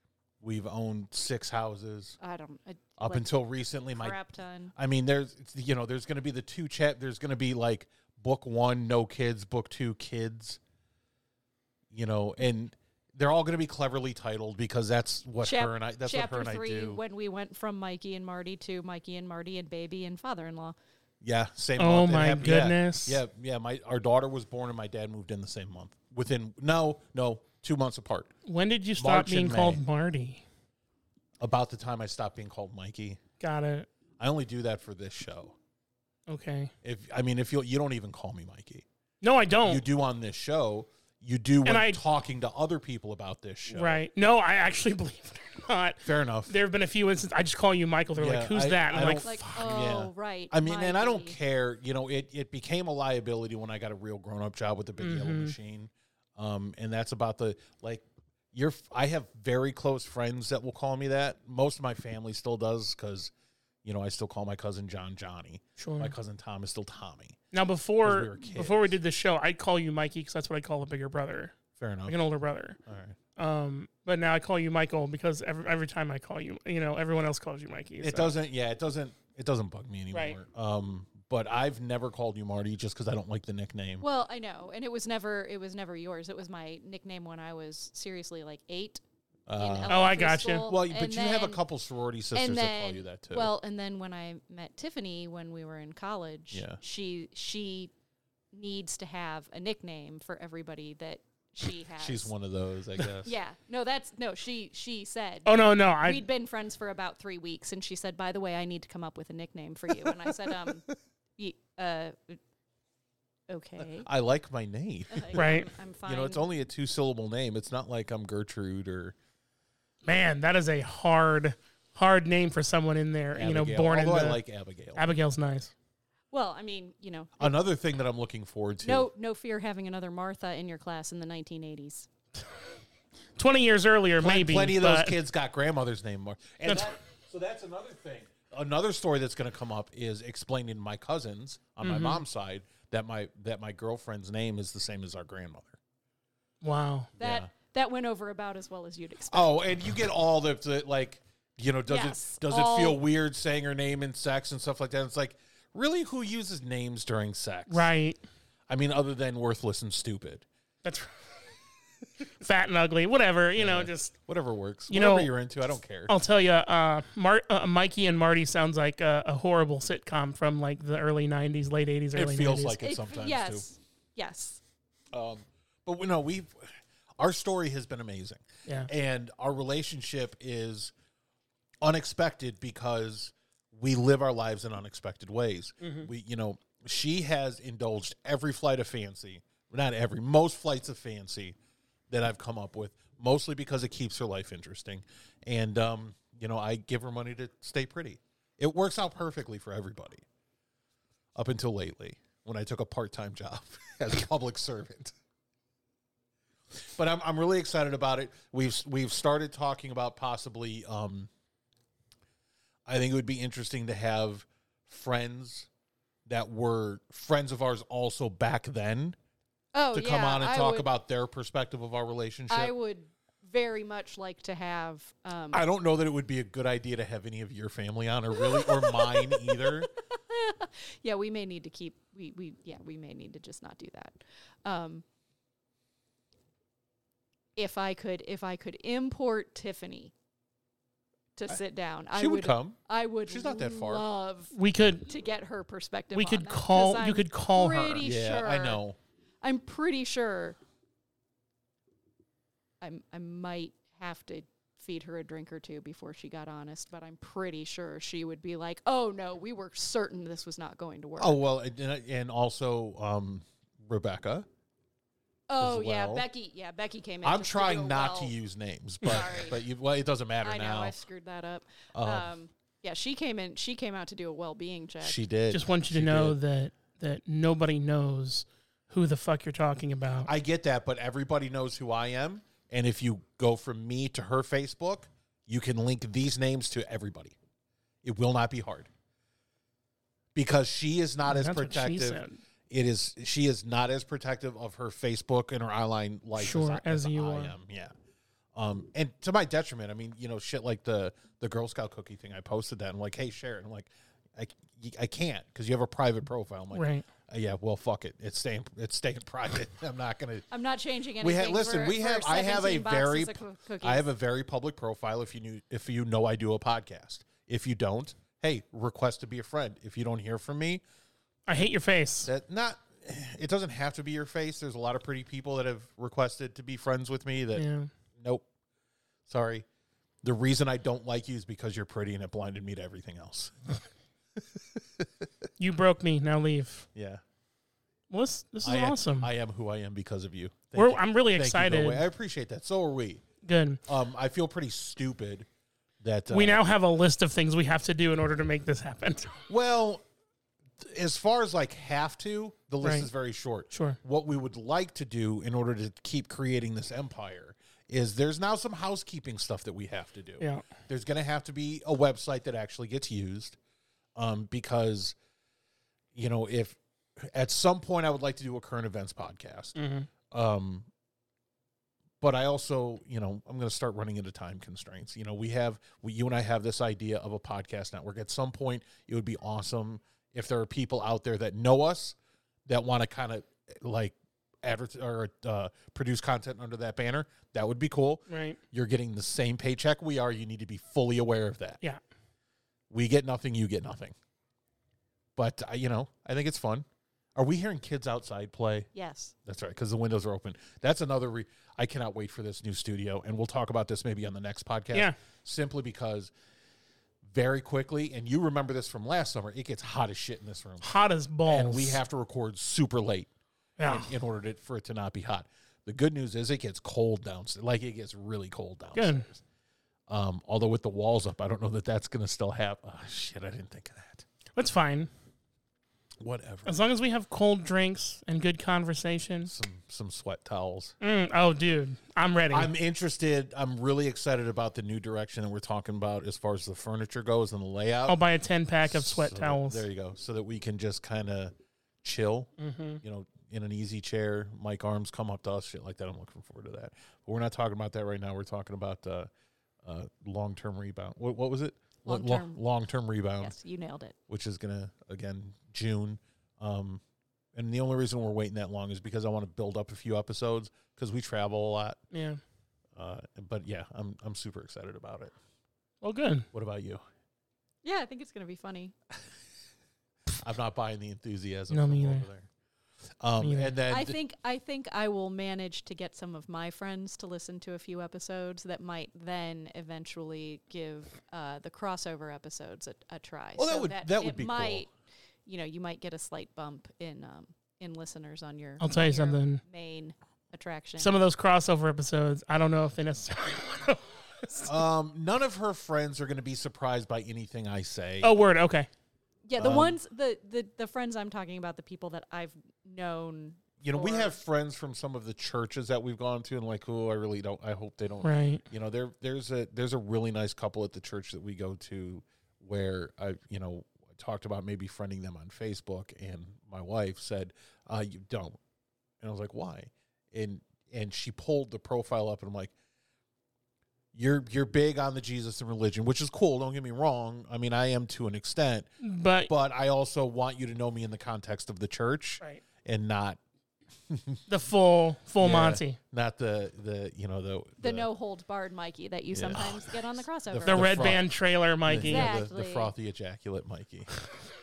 We've owned six houses I don't. I, up like, until recently. My, crap ton. I mean, there's it's- you know, there's going to be the two chat. There's going to be like book one, no kids. Book two, kids. You know, and They're all going to be cleverly titled because that's what Chap- her and I. That's what her chapter and I three, do. when we went from Mikey and Marty to Mikey and Marty and baby and father-in-law. Yeah, same. Oh month. It my happened- yeah, goodness. Yeah, yeah, My our daughter was born and my dad moved in the same month. Within no, no, two months apart. When did you stop March being and May. called Marty? About the time I stopped being called Mikey. Got it. I only do that for this show. Okay. If I mean, if you you don't even call me Mikey, No, I don't. you do on this show. You do when I- talking to other people about this show. Right. No, I actually believe it or not. Fair enough. There have been a few instances. I just call you Michael. They're Yeah, like, "Who's I- that?" And I I'm like, don't- Like, "Fuck." oh, yeah. right. I mean, and I don't Mikey. care. You know, it it became a liability when I got a real grown up job with the big yellow Mm-hmm. machine, um, and that's about the like. You're, f- I have very close friends that will call me that. Most of my family still does because, you know, I still call my cousin John Johnny. Sure. My cousin Tom is still Tommy. Now 'Cause we before were kids. before we did the show, I'd call you Mikey because that's what I call a bigger brother, Fair enough. like an older brother. All right. Um, but now I call you Michael because every, every time I call you, you know, everyone else calls you Mikey. It so- doesn't. Yeah, it doesn't. It doesn't bug me anymore. Right. Um, but I've never called you Marty just because I don't like the nickname. Well, I know, and it was never it was never yours. It was my nickname when I was seriously like eight. in Uh, Oh, I elementary gotcha. school, well, and but you have a then- couple sorority sisters and that then call you that too. well, and then when I met Tiffany when we were in college, Yeah. she she needs to have a nickname for everybody that she has. she's one of those, I guess. Yeah, no, that's no. She she said Oh no, no, I we'd been friends for about three weeks, and she said, "By the way, I need to come up with a nickname for you." And I said, "Um, y- uh, okay, I like my name. Like, Right. I'm, I'm fine." You know, it's only a two syllable name. It's not like I'm Gertrude or man, that is a hard hard name for someone in there. Abigail. You know, born Although I in the, like Abigail. Abigail's nice. well, I mean, you know, Another thing that I'm looking forward to. no no fear having another Martha in your class in the 1980s. Twenty years earlier, Plen- maybe. plenty of those but- kids got grandmother's name. Mar- And That's- that- so that's another thing. Another story that's going to come up is explaining to my cousins on Mm-hmm. my mom's side that my that my girlfriend's name is the same as our grandmother. Wow. That Yeah. that went over about as well as you'd expect. Oh, and you get all the, the like, you know, does Yes, it does all- it feel weird saying her name in sex and stuff like that? It's like, really, who uses names during sex? Right. I mean, other than worthless and stupid. That's fat and ugly. Whatever. You know, just Whatever works. You Whatever know- you're into, I don't care. I'll tell you, uh, Mar- uh, Mikey and Marty sounds like a, a horrible sitcom from like the early '90s, late '80s, it early feels 90s. like it, It- sometimes yes, yes. too. Um, but we, no, we've our story has been amazing, yeah, and our relationship is unexpected because we live our lives in unexpected ways. We, you know, she has indulged every flight of fancy, not every, most flights of fancy that I've come up with, mostly because it keeps her life interesting. And, um, you know, I give her money to stay pretty. It works out perfectly for everybody up until lately when I took a part time job as a public servant. But I'm, I'm really excited about it. We've we've started talking about possibly um, I think it would be interesting to have friends that were friends of ours also back then Oh to yeah, come on and I talk would, about their perspective of our relationship. I I would very much like to have. Um, I don't know that it would be a good idea to have any of your family on or really or mine either. yeah, we may need to keep. We we yeah, we may need to just not do that. Um, if I could, if I could import Tiffany to sit down, I She would would. come. I would. She's not that far. Love we could. to get her perspective. We on could that, 'cause call- you I'm could call her. pretty Yeah, I sure- know. I'm pretty sure. I'm. I might have to feed her a drink or two before she got honest, but I'm pretty sure she would be like, "Oh no, we were certain this was not going to work." Oh well, and, and also um, Rebecca. Oh as yeah, well. Becky. Yeah, Becky came in. I'm just trying do a not to oh, well. use names, but Sorry. but you, well, it doesn't matter I know now. I screwed that up. Um, um, yeah, she came in. She came out to do a well-being check. she did. Just want you She to know did. that that nobody knows who the fuck you're talking about. I get that, but everybody knows who I am, and if you go from me to her Facebook, you can link these names to everybody. It will not be hard because she is not as That's what she protective. said. It is she is not as protective of her Facebook and her online life Sure, as, I- as you I are. am. Yeah. Um, and to my detriment, I mean, you know, shit like the the Girl Scout cookie thing. I posted that. I'm like, hey, share it. I'm like, I, I can't because you have a private profile. I'm like, Right. "Uh, yeah, well, fuck it. It's staying. It's staying private. I'm not gonna. I'm not changing anything. We have listen. for- we for have. I have a 17 boxes very. of coo- cookies. I have a very public profile. If you knew, if you know, I do a podcast. If you don't, hey, request to be a friend. If you don't hear from me, I hate your face. that not. It doesn't have to be your face. There's a lot of pretty people that have requested to be friends with me. That Yeah. nope, sorry. The reason I don't like you is because you're pretty, and it blinded me to everything else. You broke me. Now leave. Yeah, Well, this, this is I am- awesome. I am who I am because of you. Thank We're, you. I'm really Thank you, Bill excited. Way. I appreciate that. So are we. Good. Um, I feel pretty stupid that uh, We now have a list of things we have to do in order to make this happen. Well, th- as far as like have to, the list Right. is very short. Sure. What we would like to do in order to keep creating this empire is there's now some housekeeping stuff that we have to do. Yeah. There's going to have to be a website that actually gets used um, because, you know, if at some point I would like to do a current events podcast. Mhm. Um, but I also, you know, I'm going to start running into time constraints. You know, we have, we, you and I have this idea of a podcast network. At some point, it would be awesome if there are people out there that know us that want to kind of like advert or uh, produce content under that banner. That would be cool. Right. You're getting the same paycheck we are. You need to be fully aware of that. Yeah. We get nothing, you get nothing. But, uh, you know, I think it's fun. Are we hearing kids outside play? yes. That's right, because the windows are open. That's another. Re- I cannot wait for this new studio, and we'll talk about this maybe on the next podcast. Yeah. Simply because, very quickly, and you remember this from last summer, it gets hot as shit in this room, Hot as balls. and we have to record super late Yeah. in, in order to, for it to not be hot. The good news is it gets cold downstairs. Like it gets really cold downstairs. Good. Um, although with the walls up, I don't know that that's going to still happen. Oh shit! I didn't think of that. That's fine. Whatever. As long as we have cold drinks and good conversation. Some some sweat towels. Mm, oh, dude, I'm ready. I'm interested. I'm really excited about the new direction that we're talking about as far as the furniture goes and the layout. I'll buy a 10 pack of sweat So that- Oh, towels. There you go. So that we can just kind of chill, Mm-hmm. you know, in an easy chair. Mike arms come up to us, shit like that. I'm looking forward to that. But we're not talking about that right now. We're talking about uh, uh, long term rebound. What, what was it? Long-term. Long term rebound, Yes, you nailed it. which is gonna again June. Um, and the only reason we're waiting that long is because I want to build up a few episodes because we travel a lot. Yeah. Uh, but yeah, I'm I'm super excited about it. Well, good. What about you? Yeah, I think it's gonna be funny. I'm not buying the enthusiasm. No, from me over either. there. Um, Me either. and then I think I think I will manage to get some of my friends to listen to a few episodes that might then eventually give uh, the crossover episodes a, a try. Well, that would- that would it be cool. might, You know, you might get a slight bump in um, in listeners on your. I'll tell you your something. Main attraction. Some of those crossover episodes, I don't know if they necessarily. um, none of her friends are going to be surprised by anything I say. oh, word. Okay. yeah, the um, ones the, the the friends I'm talking about, the people that I've known. you know, we or- have friends from some of the churches that we've gone to, and like, oh, I really don't. I hope they don't. Right. You know, there there's a there's a really nice couple at the church that we go to, where I you know talked about maybe friending them on Facebook, and my wife said, uh, "You don't," and I was like, "Why?" and and she pulled the profile up, and I'm like. You're you're big on the Jesus and religion, which is cool. Don't get me wrong. I mean, I am to an extent, But, but I also want you to know me in the context of the church right. and not the full full Yeah. Monty. not the the you know the The, no holds barred Mikey that you Yeah. sometimes get on the The, crossover. The red fro- band trailer, Mikey. you know, the, the Exactly. frothy ejaculate Mikey.